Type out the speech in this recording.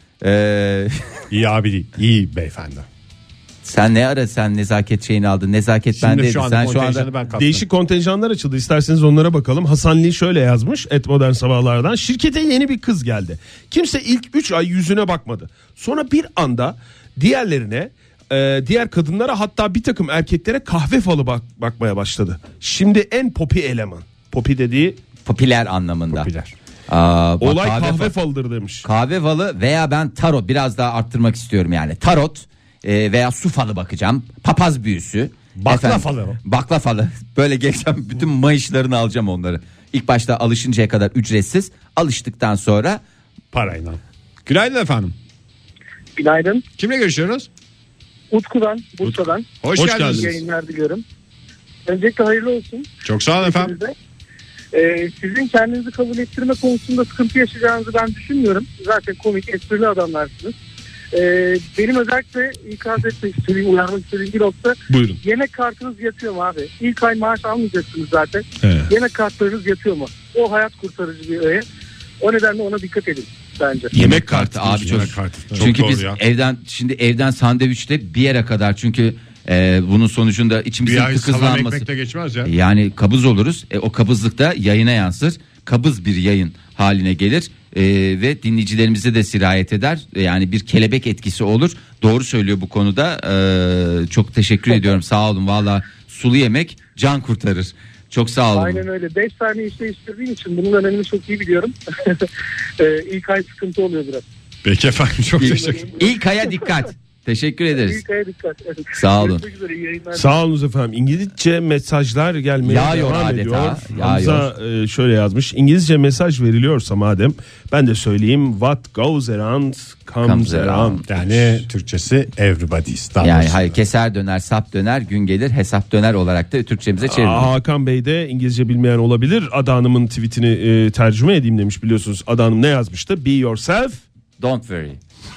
Ee, İyi abi değil. İyi beyefendi. sen ne ara sen nezaket şeyini aldın? Nezaket Şimdi bendeydi. şu anda Sen şu kontenjanı anda ben kaptım. Değişik kontenjanlar açıldı. İsterseniz onlara bakalım. Hasan Lee şöyle yazmış et modern sabahlardan. Şirkete yeni bir kız geldi. Kimse ilk 3 ay yüzüne bakmadı. Sonra bir anda diğerlerine e, diğer kadınlara hatta bir takım erkeklere kahve falı bak- bakmaya başladı. Şimdi en popi eleman. Popi dediği popüler anlamında. Popüler. Aa, bak olay kahve, fa- falıdır demiş. kahve falı veya ben tarot biraz daha arttırmak istiyorum yani. Tarot e, veya su falı bakacağım. Papaz büyüsü. Bakla falı mı? Bakla falı. Böyle geçeceğim bütün mayışlarını alacağım onları. İlk başta alışıncaya kadar ücretsiz. Alıştıktan sonra Parayla. Günaydın efendim. Günaydın. Kimle görüşüyoruz? Utku'dan, Bursa'dan. Hoş, Hoş geldiniz. geldiniz. İyi yayınlar diliyorum. Öncelikle hayırlı olsun. Çok sağ olun efendim. Hepinize. Ee, sizin kendinizi kabul ettirme konusunda sıkıntı yaşayacağınızı ben düşünmüyorum. Zaten komik, esprili adamlarsınız. Ee, benim özellikle ikaz etmek istediğim, uyarmak istediğim bir nokta Buyurun. yemek kartınız yatıyor mu abi? İlk ay maaş almayacaksınız zaten. He. Yemek kartlarınız yatıyor mu? O hayat kurtarıcı bir öğe. O nedenle ona dikkat edin bence. Yemek kartı abi çok. Yemek kartı. Çok Çünkü doğru biz ya. evden şimdi evden sandviçle bir yere kadar çünkü e, bunun sonucunda içimizin Bir ay salam kıkızlanması. ekmek de geçmez ya. Yani kabız oluruz. E, o kabızlık da yayına yansır. Kabız bir yayın haline gelir E, ve dinleyicilerimize de sirayet eder. E, Yani bir kelebek etkisi olur. Doğru söylüyor bu konuda. E, çok teşekkür ediyorum. Sağ olun. Valla sulu yemek can kurtarır. Çok sağ olun. Aynen öyle. 5 tane işte istediğim için bunun önemini çok iyi biliyorum. ee, ilk ay sıkıntı oluyor biraz. Peki efendim çok teşekkür ederim. İlk aya dikkat. Teşekkür ederiz. İlk aya dikkat edin. Sağ olun. Görüşmek üzere, iyi yayınlar. Sağ olunuz efendim. İngilizce mesajlar gelmeye Yağıyor devam adeta, ediyor. yağıyor. Hamza e, şöyle yazmış. İngilizce mesaj veriliyorsa madem ben de söyleyeyim. What goes around comes, Comes around. around. Yani Türkçesi everybody's. Daha Yani doğrusu. hayır keser döner sap döner gün gelir hesap döner olarak da Türkçemize Aa, çevirin. Hakan Bey de İngilizce bilmeyen olabilir. Ada Hanım'ın tweetini e, tercüme edeyim demiş biliyorsunuz. Ada Hanım ne yazmıştı? Be yourself, Don't worry.